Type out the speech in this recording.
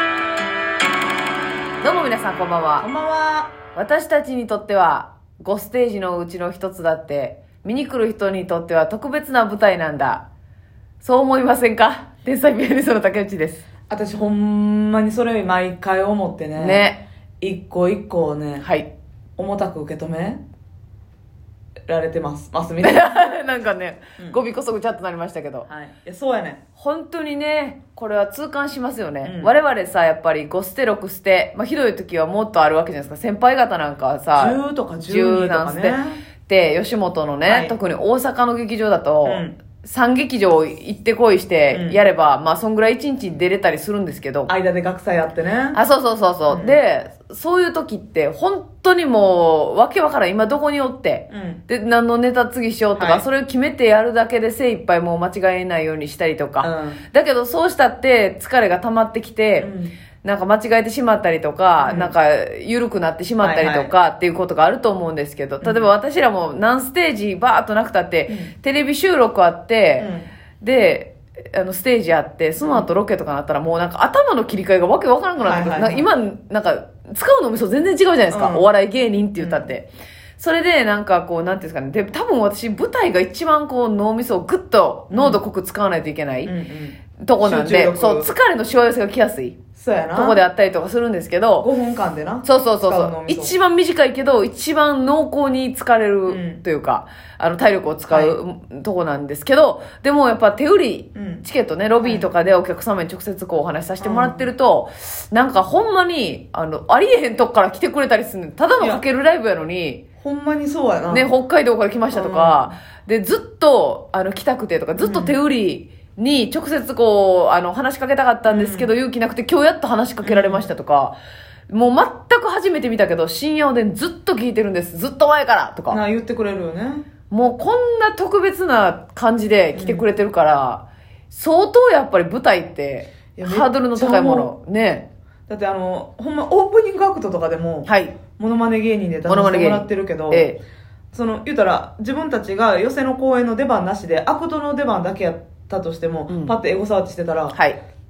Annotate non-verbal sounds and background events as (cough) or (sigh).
どうも皆さんこんばんはんばんは。私たちにとっては5ステージのうちの一つだって見に来る人にとっては特別な舞台なんだそう思いませんか天才ピアニストの竹内です私ほんまにそれ毎回思ってね。ね。一個一個をね、はい重たく受け止められてます。ますみたい (laughs) な。 (laughs) なんかね、うん語尾こそぐちゃっとなりましたけどはい。いや、そうやね。本当にねこれは痛感しますよね、うん我々さやっぱり5ステ6ステ、まあ、ひどい時はもっとあるわけじゃないですか先輩方なんかはさ10とか12柔とか軟ねス。テで吉本のね、はい特に大阪の劇場だと、うん三劇場行ってこいしうてんやれば、まあそんぐらい一日出れたりするんですけど、間で学祭やってね。あそうそうそうそう、うんでそういう時って本当にもうわけわからん今どこにおって、うん。で何のネタ次しようとか、はいそれを決めてやるだけで精一杯もう間違えないようにしたりとうか、ん。だけどそうしたって疲れが溜まってきて、うんなんか間違えてしまったりとか、うんなんか緩くなってしまったりとかっていうことがあると思うんですけど、例えば私らも何ステージバーっとなくたって、テレビ収録あって、で、あの、ステージあって、その後ロケとかなったらもうなんか頭の切り替えがわけわからなくなってくはる。いはいはいなんか今、なんか使う脳みそ全然違うじゃないですか。うんお笑い芸人って言ったって。それでなんかこう、なんていうんですかね。で、多分私舞台が一番こう脳みそをグッと濃度濃く使わないといけない、うん。うん。とこなん集中で、力そう、疲れのしわ寄せが来やすいそうやな。とこであったりとかするんですけど、 5分間でな。そうそうそうそ使う脳う。みそ一番短いけど、一番濃厚に疲れうるんというか、あの、体力を使うとこなんですけど、でもやっぱ手売り、うんチケットね、ロビーとかでお客様に直接こうお話しさせてもらってると、なんかほんまに、あの、ありえへんとこから来てくれたりするのただのかけるライブやのに、ほんまにそうやな。ね、北海道から来ましたとか、で、ずっと、あの、来たくてとか、ずっと手売り、に直接こう、あの、話しかけたかったんですけど、勇気なくて今日やっと話しかけられましたとか、もう全く初めて見たけど、深夜おでんずっと聞いてるんです。ずっと前からとか。な、言ってくれるよね。もうこんな特別な感じで来てくれてるから、相当やっぱり舞台って、いやハードルの高いもの。ね。だってあの、ほんまオープニングアクトとかでも、はい。モノマネ芸人で出させてもらってるけど、ええ。その言うたら自分たちが寄せの公演の出番なしでアクトの出番だけやったとしても、うんパッてエゴサーチしてたら、はい。